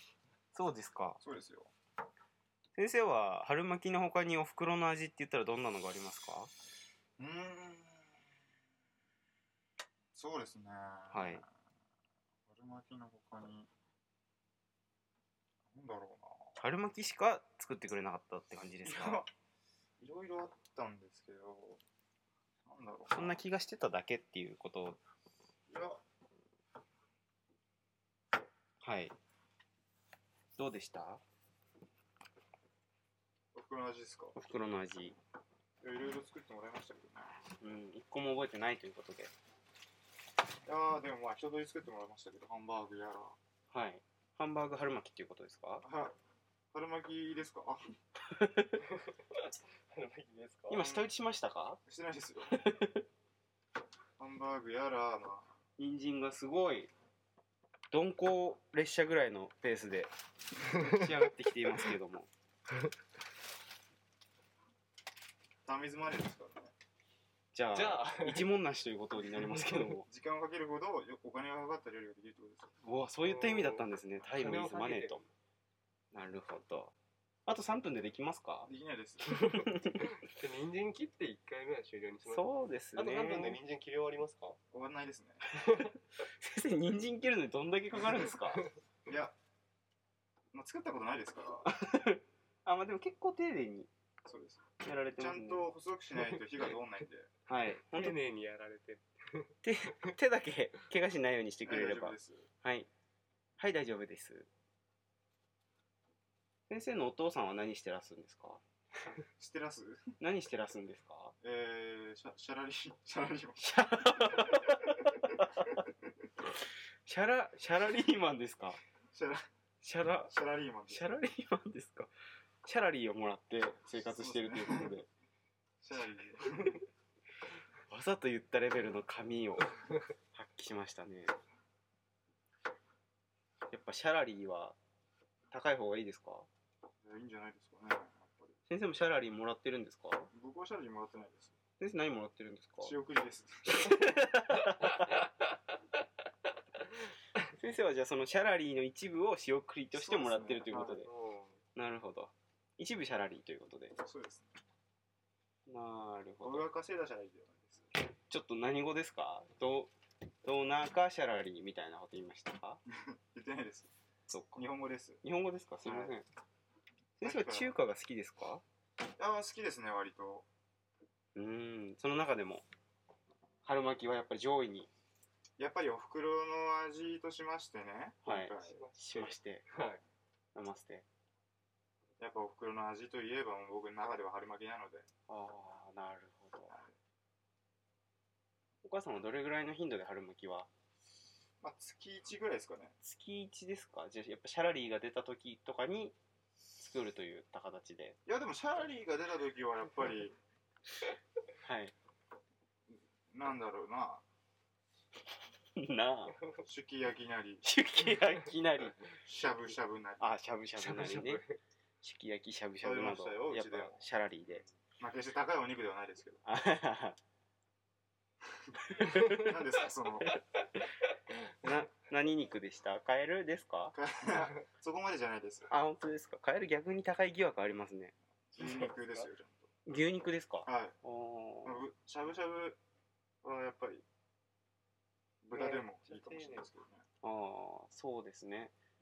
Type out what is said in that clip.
そうですかそうですよ先生は春巻きの他にお袋の味って言ったらどんなのがありますかうーんそうですねははい春巻きの他になんだろう春巻きしか作ってくれなかったって感じですな かいろいろあったんですけどなんだろうそんな気がしてただけっていうこといやはいどうでしたおふくろの味ですかお袋の味いやいろいろ作ってもらいましたけどねうん一個も覚えてないということでいやーでもまあ一通り作ってもらいましたけどハンバーグやらはいハンバーグ春巻きっていうことですかは春巻きですかあ ですか今、下打ちしましたかしてないです よハンバーグやらまあ人参がすごい鈍行列車ぐらいのペースで仕上がってきていますけどもタミズマネーですからねじゃあじゃあ、一文なしということになりますけ ども時間をかけるほどよお金がかかった料理ができるってことですようわそういった意味だったんですねタイムイズマ ネーとおなるほどあと3分でできますかできないです。で人参切って1回目は終了にしますそうですねあと何分で人参切り終わりますか終わんないですね。先生人参切るのにどんだけかかるんですかいや、まあ、作ったことないですから、あまあでも結構丁寧にそうです。やられてちまゃすねんと細くしないと火が通んないんで、はい丁本当寧にやられてる手だけ怪我しないようにしてくれ大れ丈ば夫です。はい。はい、大丈夫です。先生のお父さんは何してらっすんですかステラス、何してらっすんですかえー、 シャシャラリ、シャラリオン。シャ シャラ、シャラリーマンですかシャラ、シャラ、シャラリーマンで。シャラリーマンですかシャラリーをもらって生活してるということで、シャラリー。わざと言ったレベルの髪を発揮しましたね。やっぱシャラリーは高い方がいいですかいやいいんじゃないですかね。やっぱり先生もシャラリーもらってるんですか僕はシャラリーもらってないです。先生何もらってるんですか仕送りです。先生はじゃあそのシャラリーの一部を仕送りとしてもらってるということでそうなるほど一部シャラリーということでそう です。なるほ僕どが稼いだシャラリーではないです。ちょっと何語ですかどうどうなかシャラリーみたいなこと言いましたか言ってないです。そっか日本語です。日本語ですかすいません、先生は中華が好きですかああ、好きですね、割と。うーんその中でも春巻きはやっぱり上位にやっぱりお袋の味としましてね、はい今回しましてはいナマステやっぱおふくろの味といえばもう僕の中では春巻きなのでああなるほどお母さんはどれぐらいの頻度で春巻きはまあ月1ぐらいですかね月1ですかじゃあやっぱシャラリーが出た時とかに作るといった形でいやでもシャラリーが出た時はやっぱりはいなんだろうな なあ手記焼きなり手記焼きなりしゃぶしゃぶなりあしゃぶしゃぶなりしゃぶね手記焼きしゃぶしゃぶなど食べましたようやっちではぱシャラリーで まあ決して高いお肉ではないですけどあははなんですかその はな何肉でしたカエルですかそこまでじゃないですあ本当ですかカエル逆に高い疑惑ありますね牛肉ですよち牛肉ですかゃんとはいおーまあぶしゃぶしゃぶはやっぱり豚でもいいかもしれないですけどねあーそうですね